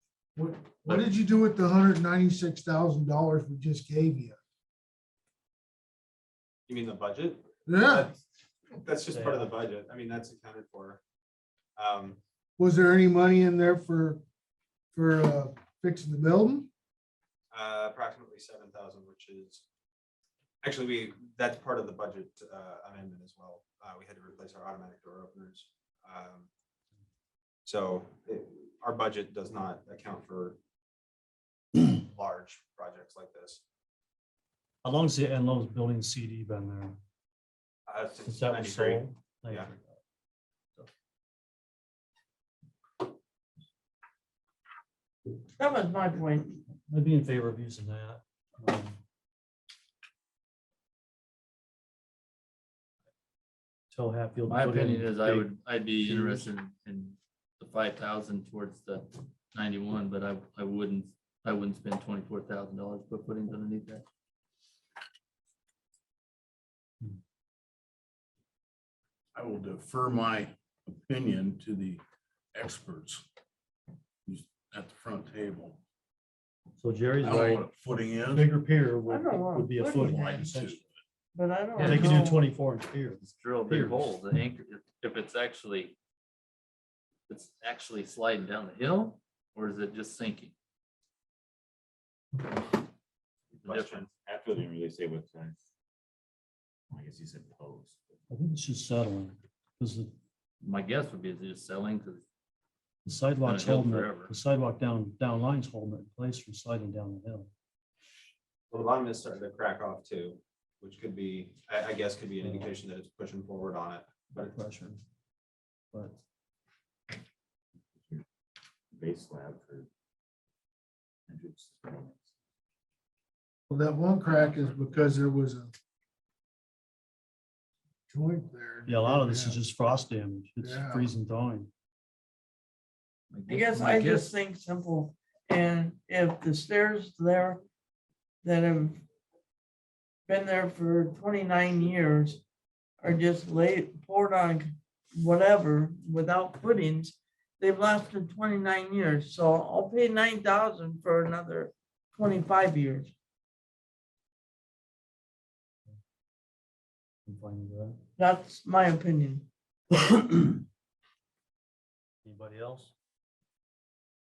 What, what did you do with the hundred ninety-six thousand dollars we just gave you? You mean the budget? Yeah, That's just part of the budget. I mean, that's accounted for. Um, was there any money in there for, for uh, fixing the building? uh, approximately seven thousand, which is. Actually, we, that's part of the budget uh, amendment as well. Uh, we had to replace our automatic door openers. Um, So it- our budget does not account for. Large projects like this. How long's the Enlow's building CD been there? Uh, Since since that was 93. sold? Yeah. that was my point. I'd be in favor of using that. um, Tell Hatfield. to My put in opinion is I big- would, I'd be shoes. interested in the five thousand towards the ninety-one, but I, I wouldn't, I wouldn't spend twenty-four thousand dollars for footings underneath that. I will defer my opinion to the experts who's at the front table. So I Jerry's don't know right, what a footing is. bigger pier I would, don't want would be a footing foot. Wide essentially. But I don't. Yeah, They could do know. twenty-four inch pier. Just drill a big Piers. hole, the anchor, if- if it's actually, it's actually sliding down the hill, or is it just sinking? The difference. Question. Hatfield didn't really say what size. I guess he said pose. I think it's just settling, because the My guess would be it's just selling, because the sidewalk's hill holding forever. it, the sidewalk down, down line's holding it in place from sliding down the hill. Well, the bottom is starting to crack off too, which could be, I, I guess could be an indication that it's pushing forward on it. by pressure. But Base slab for. entrance. Well, that one crack is because there was a joint there. yeah, a lot of this is just frost damage. It's Yeah. freezing thawing. I guess my I guess- just think simple, and if the stairs there that have been there for twenty-nine years are just laid, poured on whatever, without footings, they've lasted twenty-nine years, so I'll pay nine thousand for another twenty-five years. I'm fine with that. That's my opinion. Anybody else?